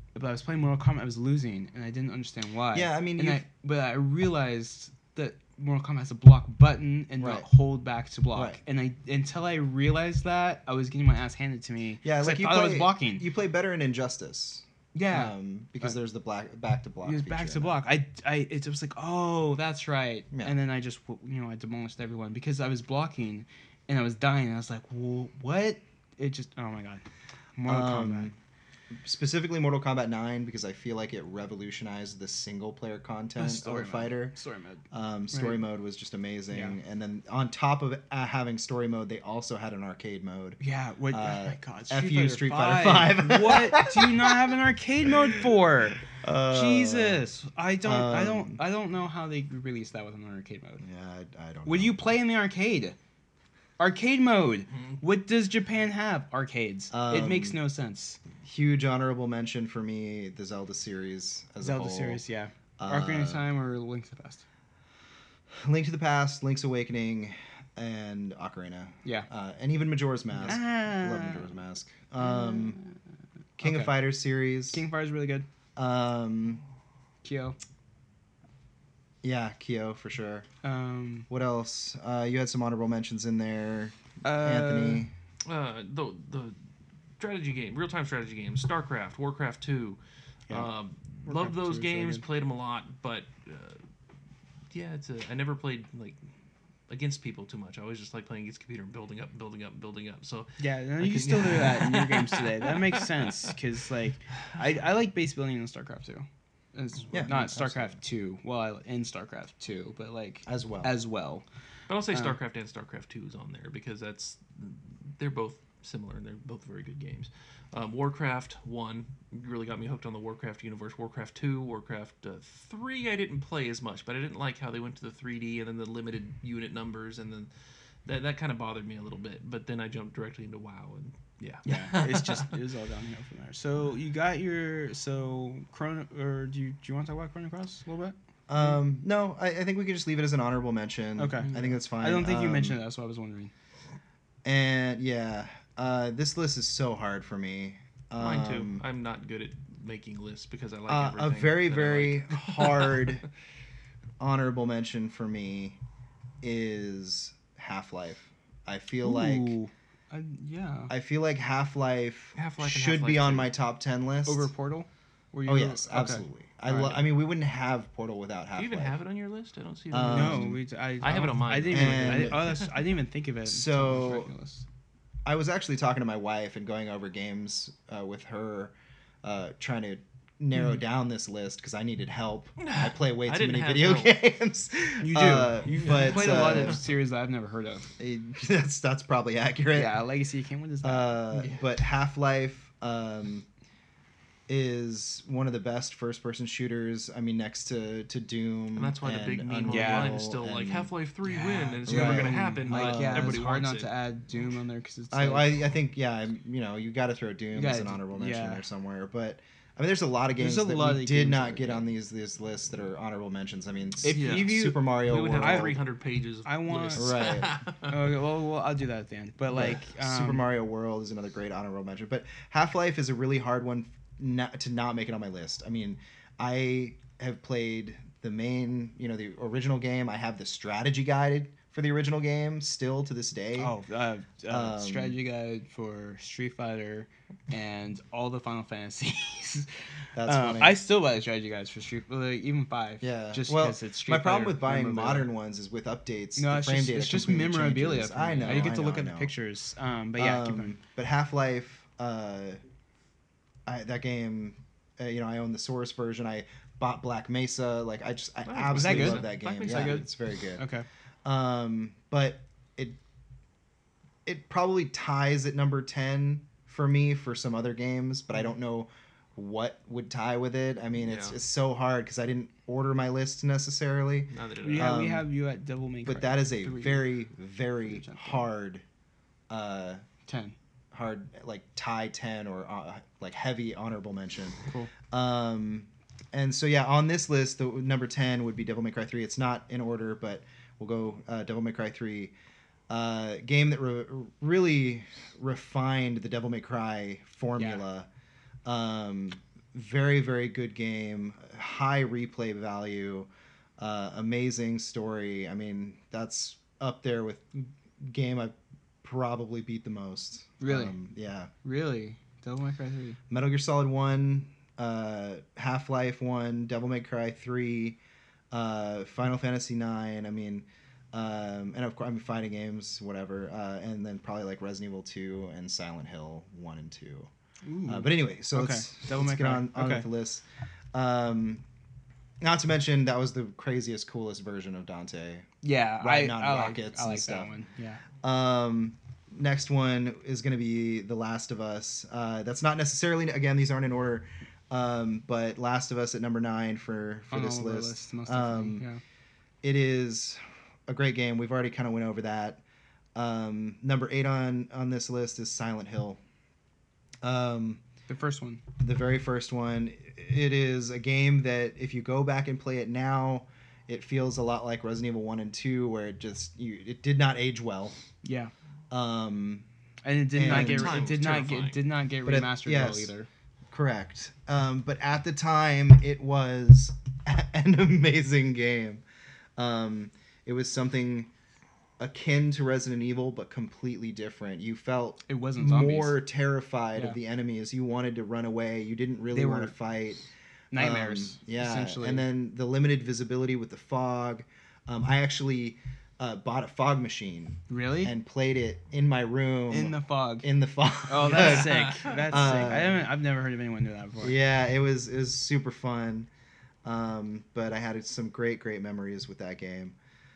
But I was playing Mortal Kombat, I was losing, and I didn't understand why. Yeah, I mean, and you've- I, but I realized that Mortal Kombat has a block button and Right. not hold back to block. Right. And I until I realized that, I was getting my ass handed to me. Yeah, 'cause like I you thought play, I was blocking. You play better in Injustice. yeah, Um, because Right. there's the black back to block. He was feature back to in it. block. I, I, it was like, oh, that's right. Yeah. And then I just, w- you know, I demolished everyone because I was blocking, and I was dying. I was like, well, what? It just, oh my god, Mortal Um, specifically Mortal Kombat 9 because I feel like it revolutionized the single player Kombat. content of a fighter. Story mode. Um, story Right. mode was just amazing, Yeah. and then on top of uh, having story mode, they also had an arcade mode. Yeah. What? Uh, oh my god. F you, Street Fighter five. what do you not have an arcade mode for? Uh, Jesus, I don't, I um, don't, I don't know how they released that with an arcade mode. Yeah, I, I don't. Would know. you play in the arcade? Arcade mode. What does Japan have? Arcades. it makes Um, no sense. Huge honorable mention for me, the Zelda series as a Zelda whole. series, yeah. Uh, Ocarina of Time or Link to the Past? Link to the Past, Link's Awakening, and Ocarina, Yeah. uh, and even Majora's Mask. Love Ah. Majora's Mask. Um, King of Okay. Fighters series. King of Fire's really good. Um, Kyo. yeah, Kyo for sure. Um, What else? Uh, you had some honorable mentions in there, uh, Anthony. uh, the the strategy game, real time strategy games, StarCraft, Warcraft Two. Yeah. Um, love Warcraft those 2 is really games, good. played them a lot, but uh, yeah, it's a. I never played like against people too much. I always just like playing against computer, and building up, building up, building up. So Yeah, I no, you can- can still do that in your games today. That makes sense because like I, I like base building in StarCraft two. It's Yeah, not absolutely. StarCraft two. Well, I, in StarCraft two, but like as well. as well. But I'll say Uh, StarCraft and StarCraft Two is on there because that's they're both similar and they're both very good games. Um, Warcraft One really got me hooked on the Warcraft universe. Warcraft Two, Warcraft uh, Three, I didn't play as much, but I didn't like how they went to the 3D and then the limited unit numbers and then that that kind of bothered me a little bit. But then I jumped directly into WoW and yeah, Yeah, it's just it was all downhill from there. So you got your so Chrono or do you do you want to talk about Chrono Cross a little bit? Um, no, I, I think we can just leave it as an honorable mention. Okay. I think that's fine. I don't think you Um, mentioned that, so I was wondering. And yeah, uh, this list is so hard for me. Um, mine too. I'm not good at making lists because I like uh, a everything very, that I very like. hard honorable mention for me is Half Life. I feel like Ooh, I, yeah, I feel like Half Life Half-Life and should Half-Life be on 2. my top ten list. over Portal. Were oh yes, okay. absolutely. I Alright. lo- I mean, we wouldn't have Portal without Half Do Life. you even have it on your list? I don't see it. Um, on your list. No, we, I, I have it on mine. I didn't. Even, I, And- oh, that's- I didn't even think of it. So- It's ridiculous. I was actually talking to my wife and going over games uh, with her, uh, trying to narrow down this list because I needed help. I play way Mm-hmm. I too didn't many have video help. games. You do. Uh, You've but, played a lot uh, of series that I've never heard of. it- that's that's probably accurate. Yeah, Legacy came with his. Uh, Yeah. But Half Life um, is one of the best first person shooters. I mean, next to to Doom. And that's why the big and meme Yeah. online Unreal is still like and- Half Life Three Yeah. win, and it's Right. never gonna happen. like, but yeah, everybody it's hard wants not it. to add Doom on there because it's. I, I like, I think yeah, I'm- you know, you got to throw Doom as gotta an do- honorable mention yeah. there somewhere. But I mean, there's a lot of There's games a that lot we of did games not that- get on these these lists that are honorable mentions. I mean, s- If Yeah. you- if you- Super Mario we would World, have 300 pages. Of I want- lists. Right. okay, well, well, I'll do that at the end. But like, um, Super Mario World is another great honorable mention. But Half Life is a really hard one not, to not make it on my list. I mean, I have played the main, you know, the original game. I have the strategy guide for the original game still to this day. Oh, uh, uh, Um, strategy guide for Street Fighter and all the Final Fantasies. That's Um, funny. I still buy strategy guides for Street, like, even five. Yeah. just well, because it's Street my problem Fighter with buying memorabilia. modern ones is with updates. No, the it's frame just, data it's just completely memorabilia. changes. for I me. know. You get I to look at know, I the know. pictures. Um, but yeah, keep Um, going. But Half Life, uh, I, that game, uh, you know, I own the Source version. I bought Black Mesa. Like I just, I Black Mesa. absolutely Is that love good? that Black game. Mesa yeah, good? it's very good. Okay. Um, but it, it probably ties at number ten for me for some other games, but I don't know what would tie with it. I mean, it's Yeah. it's so hard because I didn't order my list necessarily. Neither did I. Yeah, we Um, have you at Devil May Cry. but that is a three. very very Something. hard uh ten. hard like tie 10 or uh, like heavy honorable mention Cool. um and so yeah on this list the number 10 would be devil may cry 3 it's not in order but we'll go uh, devil may cry 3 uh, game that re- really refined the devil may cry formula um very very good game high replay value uh, amazing story i mean that's up there with game i probably beat the most Really? um, yeah Really, Devil May Cry three. metal gear solid 1 uh, half-life 1 devil may cry 3 uh, final fantasy 9 i mean um, and of course i mean fighting games whatever uh, and then probably like resident evil 2 and silent hill 1 and 2 Ooh. uh, but anyway, so Hmm. Okay. let's, Devil let's May get Cry. on, on Okay. with the list. Um, not to mention that was the craziest, coolest version of Dante. yeah, I, riding on I rockets like, I and like stuff. that one. Yeah. Um, next one is going to be The Last of Us. Uh, that's not necessarily again; these aren't in order. Um, but Last of Us at number nine for for On this all of our list. lists, most um, definitely, yeah. it is a great game. We've already kind of went over that. Um, number eight on on this list is Silent Hill. Um, The first one. the very first one. It is a game that if you go back and play it now, it feels a lot like Resident Evil One and Two, where it just you, it did not age well. Yeah. Um, And it did And not get time it did was not get terrifying. it did not get But it- remastered yes. well either. correct. Um, but at the time, it was an amazing game. Um, it was something akin to Resident Evil, but completely different. You felt It wasn't zombies. more um, terrified Yeah. of the enemies. You wanted to run away. You didn't really They want were- to fight. Nightmares, Um, yeah. essentially. And then the limited visibility with the fog. Um, I actually uh, bought a fog machine Really? and played it in my room in the fog. in the fog. oh, that's sick. That's sick. Um, I haven't. I've never heard of anyone do that before. Yeah, it was it was super fun. Um, but I had some great great memories with that game.